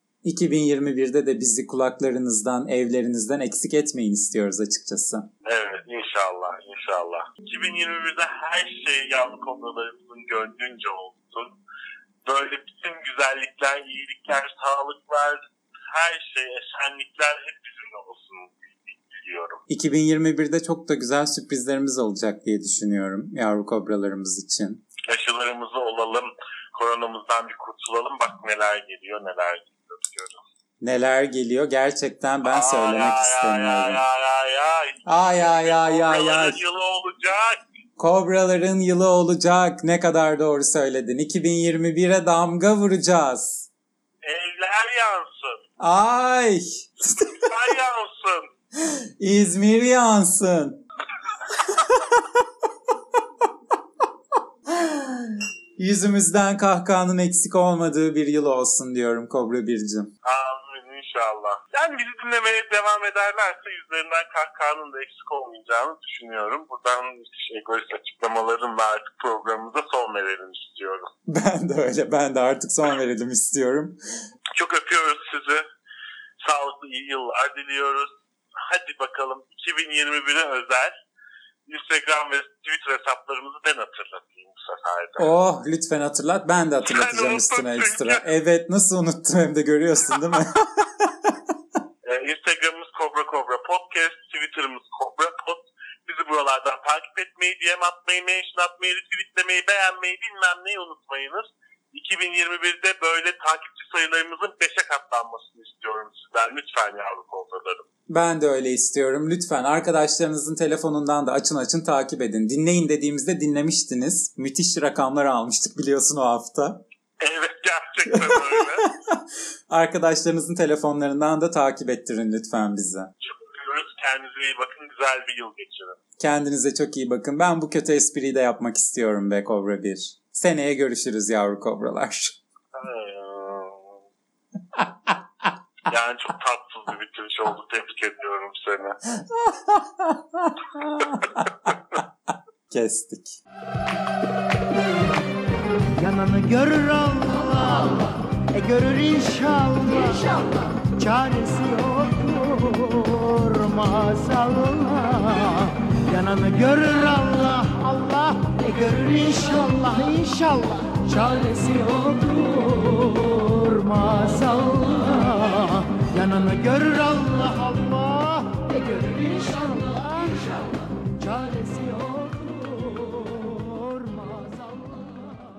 2021'de de bizi kulaklarınızdan, evlerinizden eksik etmeyin istiyoruz açıkçası. Evet inşallah inşallah. 2021'de her şey yavru kobralarımızın gönlünce olsun. Böyle bütün güzellikler, iyilikler, sağlıklar, her şey, esenlikler hep bizimle olsun diliyorum. 2021'de çok da güzel sürprizlerimiz olacak diye düşünüyorum yavru kobralarımız için. Aşılarımızı olalım, koronamızdan bir kurtulalım. Bak neler geliyor, neler geliyor diyorum. Neler geliyor gerçekten ben Ay, söylemek ay, istemiyorum. Ay ay ay. Ay ay ay ay ay. Kobraların yılı olacak. Kobraların yılı olacak. Ne kadar doğru söyledin. 2021'e damga vuracağız. Evler yansın. Ay! Kar yansın. İzmir yansın. Yüzümüzden kahkahanın eksik olmadığı bir yıl olsun diyorum Kobra Bircim. Amin inşallah. Yani bizi dinlemeye devam ederlerse yüzlerinden kahkahanın da eksik olmayacağını düşünüyorum. Buradan egoist açıklamalarımla artık programımıza son verelim istiyorum. Ben de öyle. Ben de artık son verelim istiyorum. Çok öpüyoruz sizi. Sağlıklı iyi yıllar diliyoruz. Hadi bakalım 2021'e özel Instagram ve Twitter hesaplarımızı ben hatırlatayım bu sefer de. Oh lütfen hatırlat. Ben de hatırlatacağım üstüne ekstra. Evet nasıl unuttum hem de görüyorsun değil mi? Ee, Instagramımız Kobra Kobra Podcast, Twitter'ımız Kobra Pod. Bizi buralardan takip etmeyi, DM atmayı, mention atmayı, retweetlemeyi, beğenmeyi bilmem neyi unutmayınız. 2021'de böyle takipçi sayılarımızın 5'e katlanmasını istiyorum sizden. Lütfen yavru kobralarım. Ben de öyle istiyorum. Lütfen arkadaşlarınızın telefonundan da açın açın takip edin. Dinleyin dediğimizde dinlemiştiniz. Müthiş rakamlar almıştık biliyorsun o hafta. Evet gerçekten öyle. Arkadaşlarınızın telefonlarından da takip ettirin lütfen bize. Çok öpüyoruz. Kendinize iyi bakın. Güzel bir yıl geçirin. Kendinize çok iyi bakın. Ben bu kötü espriyi de yapmak istiyorum be Kobra 1. Seneye görüşürüz yavru kobralar. Yani çok tatsız bir bitiriş oldu. Tebrik ediyorum seni. Kestik. Yananı görür Allah, e görür inşallah. İnşallah. Çaresi yoktur maazallah. Yananı görür Allah, Allah, e görür inşallah, inşallah. Çaresi yoktur maazallah. Yananı görür Allah, Allah, e görür inşallah, inşallah. Çaresi maazallah.